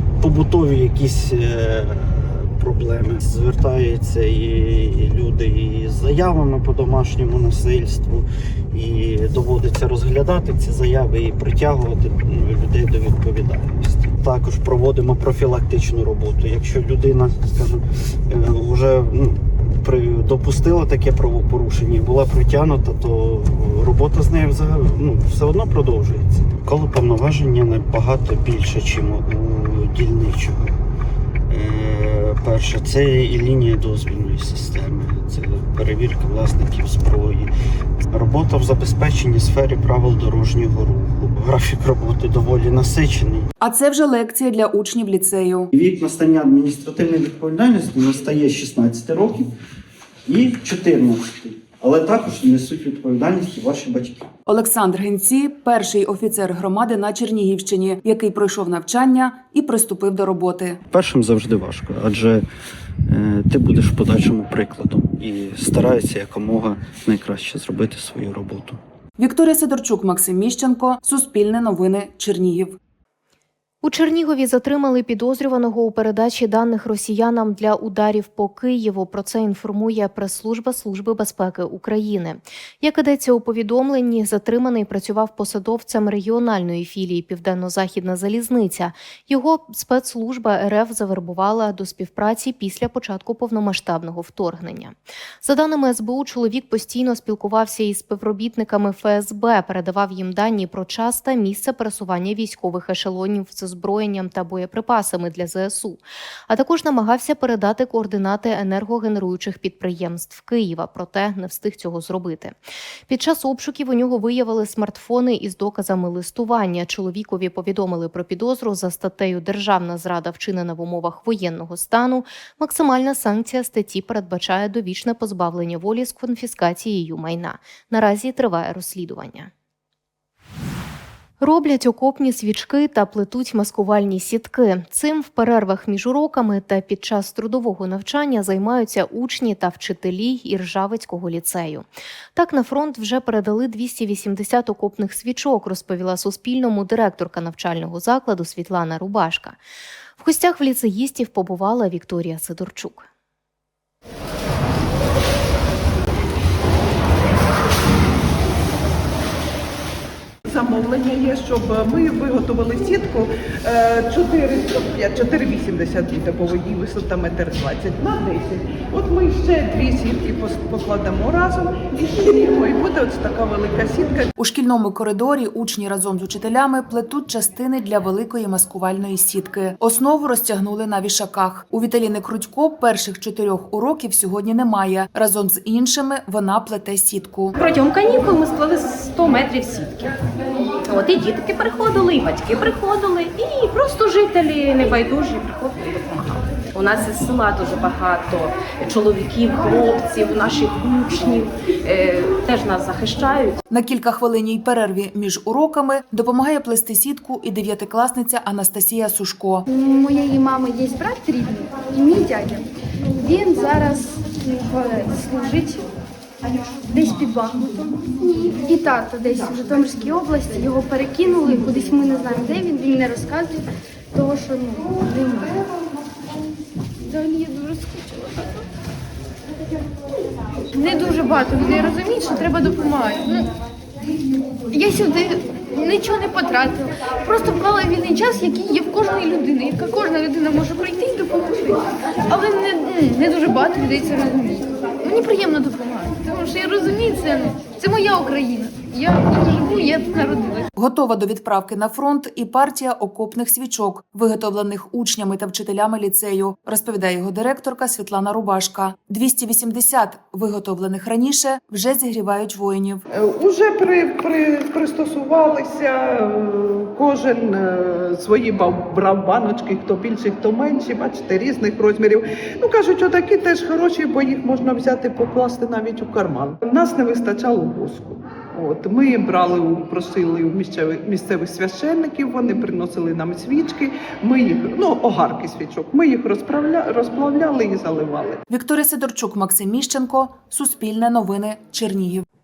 побутові якісь е, проблеми. Звертаються і, і люди і з заявами по домашньому насильству, і доводиться розглядати ці заяви і притягувати людей до відповідальності. Також проводимо профілактичну роботу. Якщо людина, скажімо, е, вже ну, допустила таке правопорушення і була притягнута, то робота з нею ну, все одно продовжується. Коли повноваження набагато більше, ніж у дільничого. По-перше, це і лінія дозвільної системи, це перевірка власників зброї, робота в забезпеченні сфері правил дорожнього руху. Графік роботи доволі насичений. А це вже лекція для учнів ліцею. Вік настання адміністративної відповідальності настає 16 років і 14. Але також несуть відповідальність і ваші батьки. Олександр Генці перший офіцер громади на Чернігівщині, який пройшов навчання і приступив до роботи. Першим завжди важко, адже е, ти будеш в подальшому прикладом і стараєшся якомога найкраще зробити свою роботу. Вікторія Сидорчук, Максим Міщенко, Суспільне новини, Чернігів. У Чернігові затримали підозрюваного у передачі даних росіянам для ударів по Києву. Про це інформує прес-служба Служби безпеки України. Як ідеться у повідомленні, затриманий працював посадовцем регіональної філії Південно-Західна залізниця. Його спецслужба РФ завербувала до співпраці після початку повномасштабного вторгнення. За даними СБУ, чоловік постійно спілкувався із співробітниками ФСБ, передавав їм дані про час та місце пересування військових ешелонів з озброєнням та боєприпасами для ЗСУ, а також намагався передати координати енергогенеруючих підприємств Києва, проте не встиг цього зробити. Під час обшуків у нього виявили смартфони із доказами листування. Чоловікові повідомили про підозру за статтею Державна зрада вчинена в умовах воєнного стану. Максимальна санкція статті передбачає довічне позбавлення волі з конфіскацією майна. Наразі триває розслідування. Роблять окопні свічки та плетуть маскувальні сітки. Цим в перервах між уроками та під час трудового навчання займаються учні та вчителі Іржавицького ліцею. Так на фронт вже передали 280 окопних свічок, розповіла Суспільному директорка навчального закладу Світлана Рубашка. В гостях в ліцеїстів побувала Вікторія Сидорчук. Замовлення є, щоб ми виготовили сітку е, 4,45, 4,80 буде по воді, висота метр 20 на 10. От ми ще дві сітки покладемо разом і зшиємо, і буде ось така велика сітка. У шкільному коридорі учні разом з учителями плетуть частини для великої маскувальної сітки. Основу розтягнули на вішаках. У Віталіни Крутько перших чотирьох уроків сьогодні немає. Разом з іншими вона плете сітку. Протягом канікул ми сплели 100 метрів сітки. От і дітки приходили, і батьки приходили, і просто жителі небайдужі приходили і допомагали. У нас із села дуже багато чоловіків, хлопців, наших учнів е, теж нас захищають. На кілька хвилинній перерві між уроками допомагає плести сітку і дев'ятикласниця Анастасія Сушко. У моєї мами є брат рідний і мій дядя. Він зараз служить десь під Бахмутом. І тато десь в Житомирській області його перекинули кудись. Ми не знаємо, де він. Він не розказує, того що ну немає. Взагалі я дуже скучила. Не дуже багато людей розуміють, що треба допомагати. Ну, я сюди нічого не потратила. Просто вклала вільний час, який є в кожної людини. Яка кожна людина може прийти і допомогти. Але не, не дуже багато людей це розуміють. Мені приємно допомагати, тому що я розумію це. Це моя Україна. Я тут живу, я тут народилась. Готова до відправки на фронт і партія окопних свічок, виготовлених учнями та вчителями ліцею, розповідає його директорка Світлана Рубашка. 280 виготовлених раніше вже зігрівають воїнів. Е, Уже при, при, пристосувалися, е, кожен е, свої брав баночки, хто більші, хто менші, бачите, різних розмірів. Ну кажуть, отакі теж хороші, бо їх можна взяти, покласти навіть у карман. Нас не вистачало воску. От ми брали, у- просили у місцевих місцевих священників, вони приносили нам свічки. Ми їх, ну огарки свічок. Ми їх розправля, розплавляли і заливали. Вікторія Сидорчук, Максим Міщенко, Суспільне новини, Чернігів.